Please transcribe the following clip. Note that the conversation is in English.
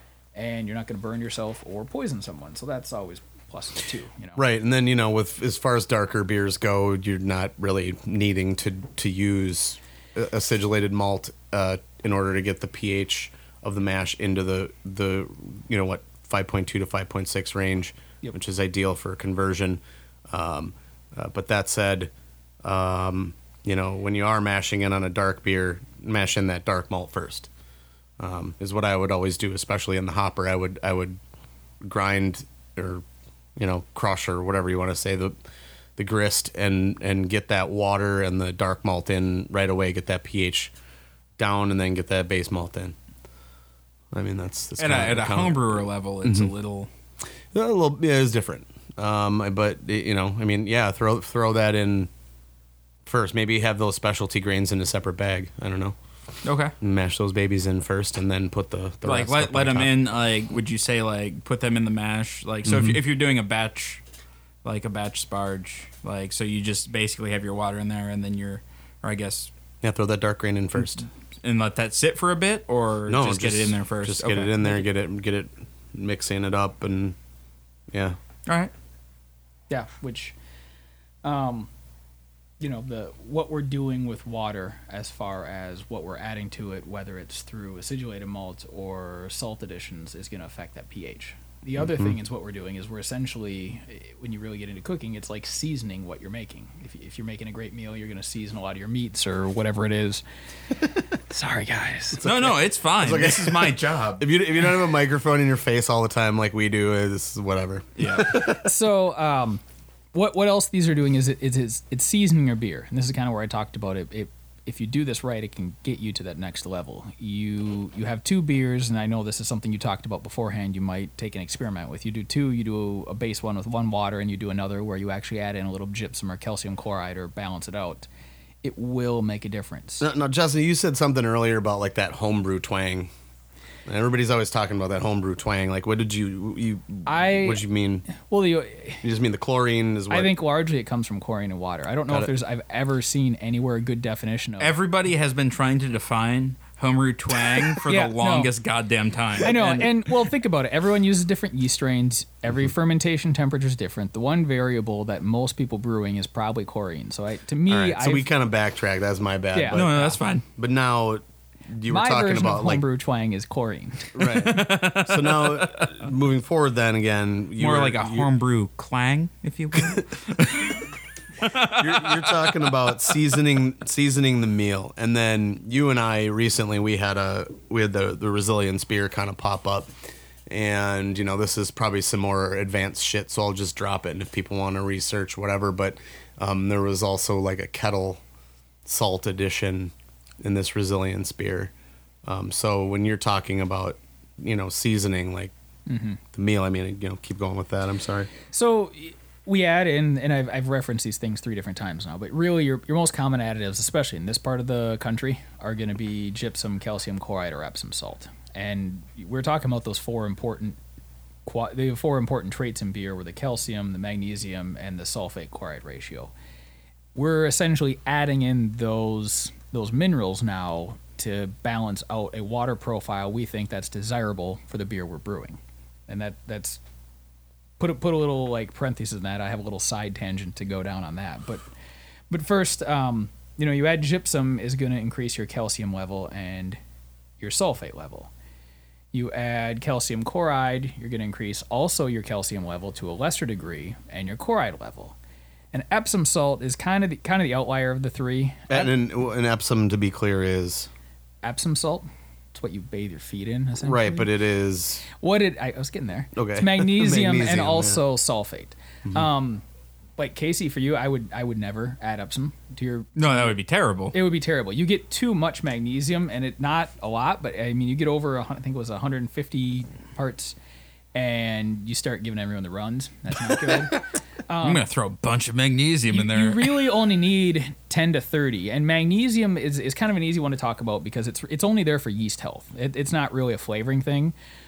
and you're not going to burn yourself or poison someone. So that's always pluses too. You know. Right, and then you know, with as far as darker beers go, you're not really needing to to use acidulated malt uh, in order to get the pH of the mash into the the you know what 5.2 to 5.6 range, Yep. which is ideal for conversion. Um, uh, but that said, um, you know, when you are mashing in on a dark beer, mash in that dark malt first. Um, is what I would always do, especially in the hopper. I would I would grind or you know crush or whatever you want to say the the grist and and get that water and the dark malt in right away. Get that pH down and then get that base malt in. I mean that's, that's At a, at a homebrewer level, it's a little. a little yeah, it's different. Um, but you know, I mean, yeah, throw throw that in first. Maybe have those specialty grains in a separate bag. I don't know. Okay. Mash those babies in first, and then put the, the like let, let them top. in like would you say like put them in the mash like so if, you, if you're doing a batch like a batch sparge like so you just basically have your water in there and then you're or i guess Yeah, throw that dark grain in first. and let that sit for a bit or No, just, get it in there first Just get it in there, get it get it mixing it up, and yeah. all right Yeah, which, um, you know, the what we're doing with water as far as what we're adding to it, whether it's through acidulated malt or salt additions, is going to affect that pH. The other thing is what we're doing is we're essentially, eh, when you really get into cooking, it's like seasoning what you're making. If, if you're making a great meal, you're going to season a lot of your meats or whatever it is. Sorry, guys. no no it's fine okay. this is my job If you if you don't have a microphone in your face all the time like we do, is whatever. yeah so um, what what else these are doing is it, is it's seasoning your beer, and this is kind of where I talked about it. it. If you do this right, it can get you to that next level. You you have two beers, and I know this is something you talked about beforehand. You might take an experiment with. You do two. You do a base one with one water, and you do another where you actually add in a little gypsum or calcium chloride or balance it out. It will make a difference. Now, now, Justin, you said something earlier about like that homebrew twang. And Everybody's always talking about that homebrew twang. Like, what did you you? I- what did you mean? Well, the, You just mean the chlorine is what? I think largely it comes from chlorine and water. I don't know Got if it. there's I've ever seen anywhere a good definition of everybody has been trying to define homebrew twang for Yeah, the no. longest goddamn time I know, And- and, well, think about it. Everyone uses different yeast strains. Every mm-hmm. fermentation temperature is different. The one variable that most people brewing is probably chlorine. So, I, to me, All right, so we I've- kind of backtrack. That's my bad. Yeah. But, no no that's fine but now you were my talking version about of like homebrew twang is chlorine. right. so now moving forward, then again, you more were- like a you- homebrew clang if you will. You're, you're talking about seasoning seasoning the meal, and then you and I recently we had a we had the the resilience beer kind of pop up, and you know this is probably some more advanced shit, so I'll just drop it, and if people want to research whatever, but um, there was also like a kettle salt edition in this resilience beer. Um, so when you're talking about you know seasoning like the meal, I mean you know keep going with that. I'm sorry. So we add in, and I've, I've referenced these things three different times now, but really your, your most common additives, especially in this part of the country, are going to be gypsum, calcium chloride, or Epsom salt. And we're talking about those four important the four important traits in beer were the calcium, the magnesium, and the sulfate chloride ratio. We're essentially adding in those those minerals now to balance out a water profile we think that's desirable for the beer we're brewing. And that that's put a, put a little like parenthesis in that. I have a little side tangent to go down on that. But but first, um, you know, you add gypsum is going to increase your calcium level and your sulfate level. You add calcium chloride, you're going to increase also your calcium level to a lesser degree and your chloride level. And Epsom salt is kind of the, kind of the outlier of the three. And an, an Epsom, to be clear, is Epsom salt, it's what you bathe your feet in, essentially. right, but it is What did I, I was getting there? Okay. It's magnesium, Magnesium, and yeah. Mm-hmm. also sulfate. Um, like Casey, for you, I would I would never add Epsom to your. No, that would be terrible. It would be terrible. You get too much magnesium, and it not a lot, but I mean, you get over a hun- I think it was 150 parts, and you start giving everyone the runs. That's not good. Um, I'm gonna throw a bunch of magnesium you, in there. you really only need 10 to 30 and magnesium is, is kind of an easy one to talk about because it's it's only there for yeast health it, it's not really a flavoring thing